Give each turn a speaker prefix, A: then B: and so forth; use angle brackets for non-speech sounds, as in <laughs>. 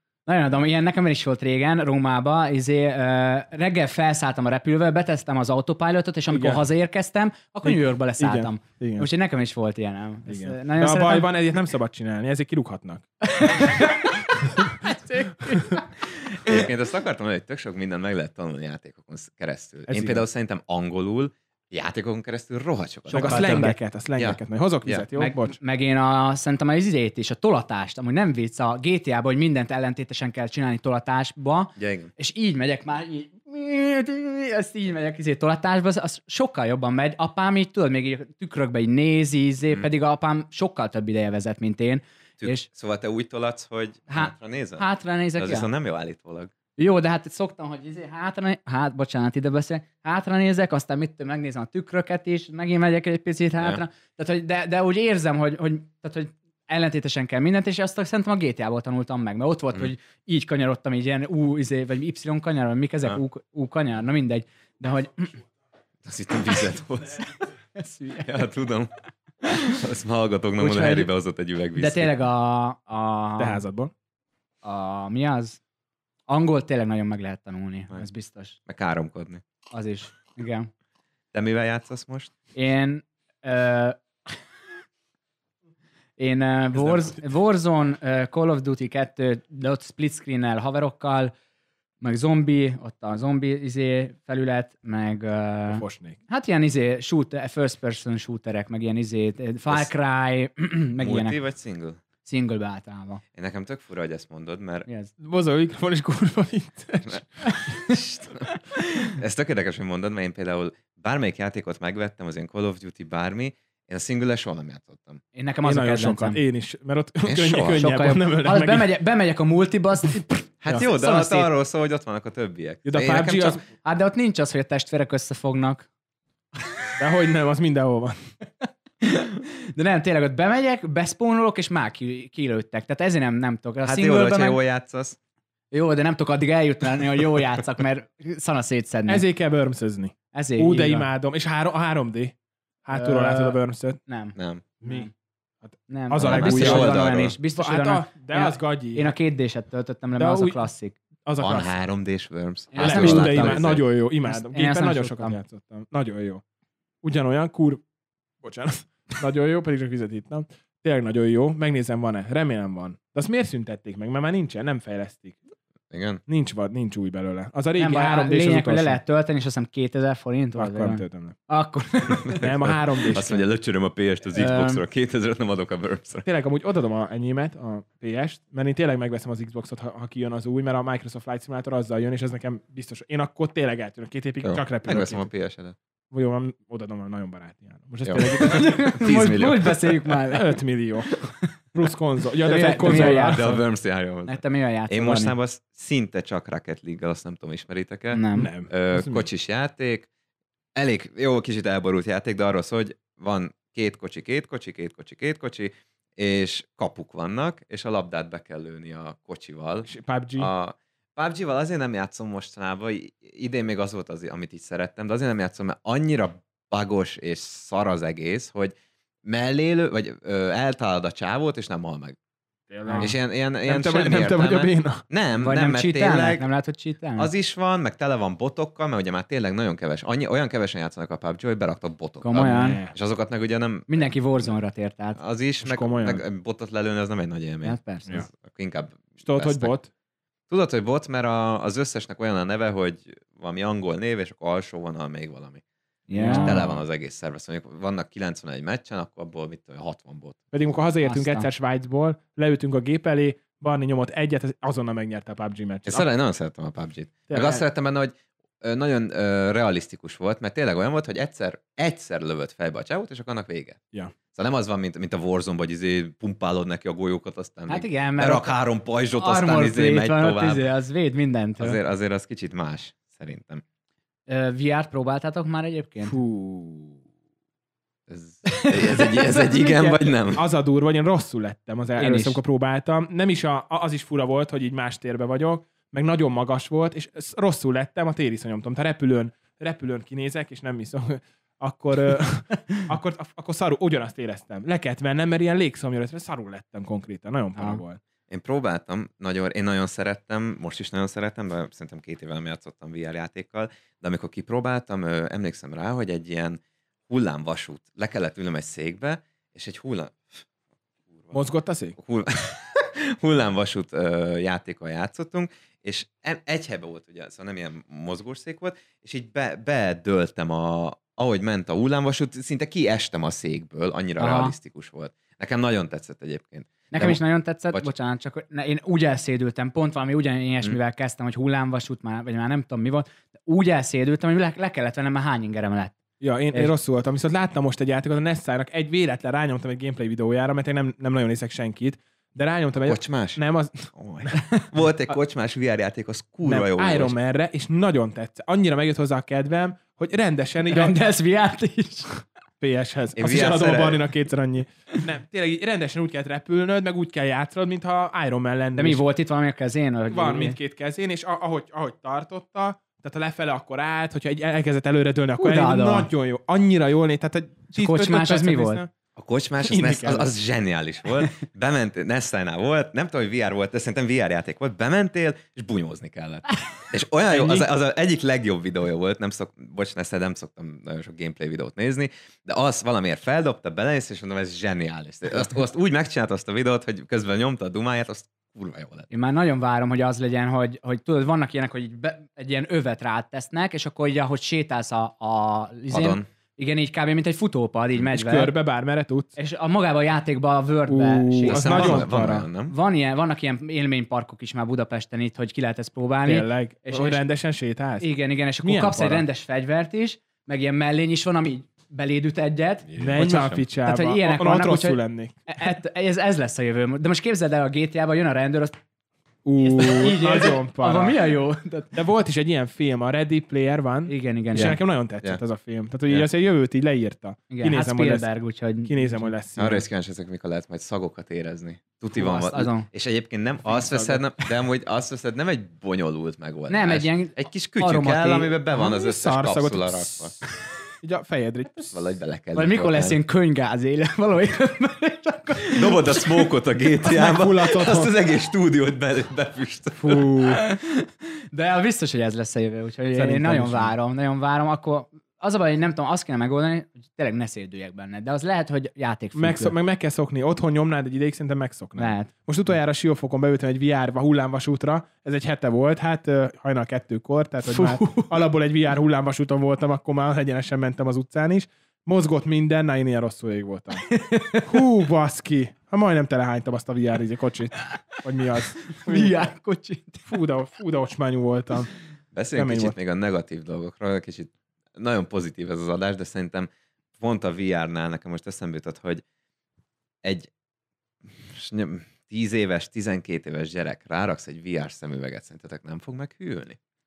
A: Nagyon adom, ilyen nekem is volt régen, Rómába, izé, ö, reggel felszálltam a repülővel, beteztem az autopilotot, és amikor
B: Igen.
A: Igen. hazaérkeztem, akkor New Yorkba leszálltam.
B: Igen, igen.
A: Úgyhogy nekem is volt ilyen. Nem? Ezt,
B: Igen.
A: ö,
B: De a
A: Nagyon szeretem.
B: bajban ezért nem szabad csinálni, ezért kirúghatnak.
C: Egyébként azt akartam mondani, hogy tök sok mindent meg lehet tanulni játékokon sz- keresztül. Én
B: Ez
C: például
B: igaz.
C: szerintem angolul játékokon keresztül rohadt sokat.
B: Meg a
C: tanultam.
B: szlengeket, a szlengeket.
C: Ja.
B: Majd hozok
C: Ja.
B: vizet, jó?
A: meg,
B: Bocs.
A: meg én a, szerintem az idejét is, a tolatást, amúgy nem vicc, a GTA-ban, hogy mindent ellentétesen kell csinálni tolatásba,
C: Ja, igen.
A: és így megyek már, így, ezt így megyek izé tolatásba, az, az sokkal jobban megy. Apám így, tudod, még így a tükrökbe így nézi, izé, pedig apám sokkal több ideje vezet, mint én.
C: Tük, és...
A: És-
C: Szóval te úgy tolatsz, hogy
A: Há-
C: hátra nézel?
A: Hátra
C: De
A: nézek,
C: az
A: ja.
C: viszont nem jó állítólag.
A: Jó, de hát szoktam, hogy izé hátra, né- hát, bocsánat, ide beszélek, hátra nézek, aztán mit tudom, megnézem a tükröket is, megint megyek egy picit hátra.
C: Ja.
A: Ja. Tehát, hogy de, de, úgy érzem, hogy, hogy, tehát, hogy ellentétesen kell mindent, és azt szerintem a GTA-ból tanultam meg, mert ott volt,
C: Mhm.
A: hmm. hogy így kanyarodtam, így ilyen U, izé, vagy Y kanyar, vagy mik ezek,
C: Ja.
A: ja. U, U kanyar, na mindegy. De hogy,
C: Azt hittem
A: <laughs>
C: vizet hoz.
A: ez hülye.
C: ja, tudom. Azt ma hallgatóknak
A: Úgyhogy-
C: mondom, Harry behozott egy üveg
A: de
C: vizet.
A: tényleg a, a,
B: Te házadból.
A: a, mi az? Angol tényleg nagyon meg lehet tanulni,
C: Meg.
A: ez biztos.
C: Meg káromkodni.
A: Az is, igen.
C: Te mivel játszasz most?
A: Én ö, én ö, Warz, Warzone, ö, Call of Duty 2, de ott split screen-nel haverokkal, meg zombi, ott a zombi izé felület, meg ö,
B: Fosnék.
A: hát ilyen izé shooter, first person shooterek, meg ilyen izé Far
C: Ez
A: Cry, <clears throat> meg
C: Multi
A: ilyenek
C: vagy single?
A: single általában.
C: Én nekem tök fura, hogy ezt mondod, mert
A: Mi ez?
B: Bozol a mikrofon is kurva vicces.
C: Istenem. Ez tök érdekes, hogy mondod, mert én például bármelyik játékot megvettem, az ilyen Call of Duty, bármi, én a single soha nem játszottam.
A: Én nekem
B: Én
A: az a
B: nagyon
A: kedvencem.
B: sokat, én is, mert ott könnyebb,
C: soha.
A: Sokkal
B: könnyebb,
A: jobb.
B: nem
A: Ha
B: ölnek meg.
A: bemegyek, bemegyek a multiba, azt,
C: Hát
B: Ja.
C: jó, de az
A: Szanaszét.
C: arról szól, hogy ott vannak a többiek.
B: Ja, de a
C: Én nekem
B: PUBG
C: csak-
B: az-
A: <clears throat> hát de ott nincs az, hogy a testvérek összefognak.
B: De hogy nem, az mindenhol van.
A: De nem, tényleg ott bemegyek, beszpónolok, és már ki, kilőttek. Tehát ezért nem, nem tudok. A
C: Hát
A: hát
C: jó, de
A: singlebe
C: hogyha
A: meg...
C: jól játszasz.
A: Jó, de nem tudok addig eljutni, hogy jól játszak, mert szana szétszedni.
B: Ezért kell börmszözni.
A: ezért
B: Ú,
A: így
B: de
A: van.
B: imádom. És három, a 3D. Hátulról
A: Ö,
B: látod a börmszöt.
A: Nem,
C: Nem.
B: Mi? Hát
A: nem.
B: Az a
A: nem,
B: legújabb
A: biztos, hogy van
C: oldalról.
A: olyan is. Biztos, hogy
B: Hát
A: van
B: a, de
A: Én a-
B: az gagyi.
A: Én a két D-set töltöttem le,
B: De
A: mert az a
B: úgy-
A: klasszik.
B: az a
C: Van
B: klassz.
C: 3D-s Worms.
A: Én ezt nem
B: Ú,
A: is
B: de
C: Láttam
A: láttam,
B: imá-
C: ezért.
B: Nagyon jó, imádom.
A: Ezt- én ezt
B: Gépen
A: nem
B: nagyon
A: is
B: sokat
A: tudtam.
B: játszottam. Nagyon jó. Ugyanolyan kur... Bocsánat. <laughs> Nagyon jó, pedig csak vizet ittam. Tényleg nagyon jó. Megnézem, van-e. Remélem van. De azt miért szüntették meg? Mert már nincsen, nem fejlesztik.
C: Igen.
B: Nincs vad, nincs új belőle. Az a régi
A: Nem, a
B: 3 d az
A: lényeg, hogy le
B: utolsó.
A: lehet tölteni, és azt hiszem 2000 forint volt.
B: Akkor nem
A: vagy-
B: töltöm le.
A: Akkor.
B: Nem, a 3 d
C: Azt mondja, löcsöröm a PS-t az
A: Öm.
C: Xbox-ra, 2000 nem adok a Worms-ra.
B: Tényleg amúgy odadom a enyémet, a PS-t, mert én tényleg megveszem az Xboxot, ha, ha kijön az új, mert a Microsoft Flight Simulator azzal jön, és ez nekem biztos. Én akkor tényleg eltűnök két évig,
C: Jó.
B: csak repülök.
C: Megveszem a PS-edet.
B: Vagy Jó, van, odadom, mert nagyon baráti áron. Most ez
C: Jó.
B: tényleg
C: <laughs> 10
A: <laughs> most,
C: millió.
A: most
C: <laughs>
A: beszéljük
B: <laughs>
A: már. le.
B: 5 millió. Plusz konzol. Ja, de
A: De mi-
B: te
A: de mi a
B: konzol
A: játék?
C: De a Worms járja hozzá.
A: Nektem mi a játszol?
C: Én
B: Szóval
A: Dani?
C: mostanában az szinte csak Rocket League-gal, azt nem tudom, ismeritek-e?
A: Nem.
B: Nem.
C: Ö,
B: Az mi?
C: kocsis játék. Elég jó, kicsit elborult játék, de arról szól, hogy van két kocsi, két kocsi, két kocsi, két kocsi, és kapuk vannak, és a labdát be kell lőni a kocsival.
B: És PUBG.
C: A PUBG-val azért nem játszom mostanában, i- idén még az volt az, amit így szerettem, de azért nem játszom, mert annyira bagos és szar az egész, hogy mellélő, vagy ö, eltalálod a csávót, és nem hal meg.
B: Tényleg.
C: És ilyen, ilyen,
B: Ah. nem,
C: ilyen
B: te vagy,
C: semmi
B: nem te vagy a
C: értelme.
B: béna.
C: Nem,
A: Vagy
C: nem,
A: nem,
C: mert
A: cheatelnek?
C: tényleg,
A: Nem látod
B: Hm.
A: cheatelnek?
C: az is van, meg tele van botokkal, mert ugye már tényleg nagyon keves, annyi, olyan kevesen játszanak a PUBG, hogy beraktak botokat.
A: Komolyan.
B: Ne.
C: És azokat meg ugye nem,
A: Mindenki Warzone-ra tért át.
C: az is,
B: Most
C: meg,
B: komolyan.
C: meg eh, botot lelőni, az nem egy nagy élmény.
A: Hát persze.
B: Ja.
C: Ez Inkább
B: És tudod, hogy
C: vesznek.
B: bot?
C: Tudod, hogy bot, mert a, az összesnek olyan a neve, hogy valami angol név, és akkor alsó vonal még valami.
A: Ja.
C: És tele van az egész szerv. Szóval mondjuk vannak 91 meccsen, akkor abból mit tudom, 60 bot.
B: Pedig amikor hazaértünk
A: Aztán.
B: egyszer Svájcból, leültünk a gép elé, Barni nyomott egyet, azonnal megnyerte a PUBG
C: Én
B: meccset.
C: szeret, nagyon szerettem a PUBG-t. Meg azt szerettem benne, hogy ö, nagyon ö, realisztikus volt, mert tényleg olyan volt, hogy egyszer, egyszer lövött fejbe a csávót, és akkor annak vége.
B: Ja.
C: Szóval nem az van, mint, mint a Warzone, vagy izé pumpálod neki a golyókat, aztán
A: Hát
C: még
A: igen, mert
C: berak három pajzsot, aztán
A: Armor
C: izé megy
A: Plate van, ott
C: tovább.
A: izé, az véd mindent.
C: Azért, azért az kicsit más, szerintem.
A: VR-t próbáltátok már egyébként?
B: Fú.
C: Ez, ez, egy, ez
A: <laughs>
C: egy igen, vagy nem?
B: Az a durva, hogy én rosszul lettem az el-
A: Én
B: először,
A: is.
B: amikor próbáltam. Nem is a, a- az is fura volt, hogy így más térbe vagyok, meg nagyon magas volt, és sz- rosszul lettem a tériszonyomtól. Tehát repülőn, repülőn kinézek, és nem iszom. Akkor,
A: <laughs>
B: ö, akkor, akkor szarul, ugyanazt éreztem. Le kellett mennem, mert ilyen légszomja lett, mert szarul lettem konkrétan. Nagyon para
A: Aha.
B: volt.
C: Én próbáltam, nagyon, én nagyon szerettem, most is nagyon szeretem, de szerintem két éve nem játszottam VR játékkal, de amikor kipróbáltam, ö, emlékszem rá, hogy egy ilyen hullámvasút, le kellett ülnöm egy székbe, és egy hullám...
B: Mozgott a szék?
C: hull... <laughs> hullámvasút ö, játékkal játszottunk, és em- egy helyben volt, ugye, szóval nem ilyen mozgószék volt, és így be, bedöltem a, ahogy ment a hullámvasút, szinte kiestem a székből, annyira
A: Aha.
C: realisztikus volt. Nekem nagyon tetszett egyébként.
A: Nekem
C: De-
A: is nagyon tetszett,
C: bocs.
A: Bocs. bocsánat, csak hogy ne, én úgy elszédültem, pont valami ugyan ilyesmivel
C: Hm.
A: kezdtem, hogy hullámvasút már, vagy már nem tudom mi volt, de úgy elszédültem, hogy le, le kellett vennem, mert hány ingerem lett.
B: Ja, én, én
A: És-
B: rosszul voltam, viszont láttam most egy játékot, a Nessának egy véletlen rányomtam egy gameplay videójára, mert én nem, nem nagyon nézek senkit, de rányomtam egy...
C: Kocsmás?
B: Nem, az
C: Oly. <laughs> Volt egy kocsmás VR játék, az kurva
B: nem,
C: jó
B: Iron
C: volt.
B: Man-re, és nagyon tetszett. Annyira megjött hozzá a kedvem, hogy rendesen így a
A: Rendelsz viát is?
B: PS-hez.
C: Én
B: Azt is
C: VR
B: eladom a
C: szerelem.
B: Barninak kétszer annyi. Nem, tényleg így rendesen úgy kell repülnöd, meg úgy kell játszod, mintha Iron Man lennél.
A: De mi
B: És
A: volt itt valami a kezén? Hogy
B: Van mindkét kezén, és a- ahogy, ahogy tartotta, tehát a lefele akkor állt, hogyha egy elkezdett előre dőlni, akkor
A: Hú, de
B: elég,
A: ada.
B: nagyon jó, annyira jól néz. Tehát egy 10-15
A: kocsmás az mi
B: percet
A: volt?
B: néztem.
C: A kocsmás, az,
B: Inni
C: Ness, az,
B: kellett.
C: az zseniális volt. Bement, Nessánál volt, nem tudom, hogy VR volt, de szerintem VR játék volt. Bementél, és bunyózni kellett. És olyan jó,
B: Ennyi?
C: az, az, az egyik legjobb videója volt, nem szok, bocs, Nessel, nem szoktam nagyon sok gameplay videót nézni, de az valamiért feldobta, belenéz, és mondom, ez zseniális. Azt, azt úgy megcsinálta azt a videót, hogy közben nyomta a dumáját, azt kurva jó lett.
A: Én már nagyon várom, hogy az legyen, hogy, hogy tudod, vannak ilyenek, hogy így be, egy ilyen övet rád tesznek, és akkor így, ahogy sétálsz a, a
C: Adon.
A: izén, igen, így kb. mint egy futópad, így megy
B: És
A: vele.
B: körbe bármerre tudsz.
A: És a magába a játékba, a
B: Ú,
A: Wordbe sétál.
B: az
C: Aztán
B: nagyon
C: van, van
B: para.
C: olyan, nem?
A: Van ilyen, vannak ilyen élményparkok is már Budapesten itt, hogy ki lehet ezt próbálni.
B: Tényleg. És,
A: és-
B: hogy
A: és-
B: rendesen sétálsz.
A: Igen, igen, és akkor
B: Milyen
A: kapsz
B: para?
A: egy rendes fegyvert is, meg ilyen mellény is van, ami így beléd üt egyet.
B: Menj már a picsába.
A: Tehát, hogy ilyenek
B: Onnan ott
A: vannak,
B: rosszul
A: úgyhogy-
B: lennék.
A: Et, ez, ez lesz a jövő. De most képzeld el, a GTA-ba jön a rendőr, az
B: Ú, nagyon para.
A: Abban mi a jó? Tehát,
B: De volt is egy ilyen film, a Ready Player van, és
A: igen, igen.
B: yeah.
A: igen.
B: nekem nagyon tetszett
C: Yeah.
B: yeah. az a film. Tehát, hogy yeah.
C: Yeah.
B: így azt a jövőt így leírta.
A: igen. hát
B: kinézem, hogy lesz-
A: Spielberg, úgyhogy...
B: Kinézem, hogy lesz
C: Arra
B: ilyen.
C: is kíváncsi ezek, mikor lehet majd szagokat érezni. Tuti
A: Hú,
C: van.
A: Hm. azt
C: Azt,
A: azon.
C: És egyébként nem azt veszed, nem, de amúgy azt veszed, nem egy bonyolult megoldás.
A: Nem, egy ilyen
C: Egy kis kütyű
A: aromaté-
C: kell, amiben be van az
B: Valami
C: összes
B: szarszagot,
C: kapszula
B: hogy
C: rakva.
B: Így a fejedre. így-
C: Valahogy bele kell.
A: Vagy mikor
C: juttatni.
A: lesz ilyen könygáz <laughs> éle, valahogy.
C: Dobod a smoke-ot a GTA-ba,
B: megfulladt otthon.
C: azt az egész stúdiót be, befüstöd.
B: Fú,
A: De a biztos, hogy ez lesz a jövő, úgyhogy
B: Szerintem
A: én nagyon
B: is.
A: várom, nagyon várom. Akkor az a baj, hogy nem tudom, azt kéne megoldani, hogy tényleg ne szédüljek benne. De az lehet, hogy játék
B: megszok, meg meg kell szokni. Otthon nyomnád egy ideig, szerintem megszoknád.
A: Lehet.
B: Most utoljára Siófokon beültem egy VR hullámvasútra, ez egy hete volt, hát ö, hajnal kettőkor, tehát hogy
A: Fú.
B: már alapból egy VR hullámvasúton voltam, akkor már egyenesen mentem az utcán is. Mozgott minden, na én ilyen rosszul ég
A: <laughs>
B: voltam. Hú, baszki! Ha majdnem telehánytam azt a VR izé kocsit. Vagy mi az?
A: VR kocsit.
B: Fú, de, fú, de ocsmányú voltam.
C: Beszéljünk
B: Kemény
C: kicsit
B: volt.
C: még a negatív dolgokról, kicsit nagyon pozitív ez az adás, de szerintem pont a VR-nál nekem most eszembe jutott, hogy egy s- nem, 10 éves, 12 éves gyerek ráraksz egy VR szemüveget, szerintetek nem fog meghűlni?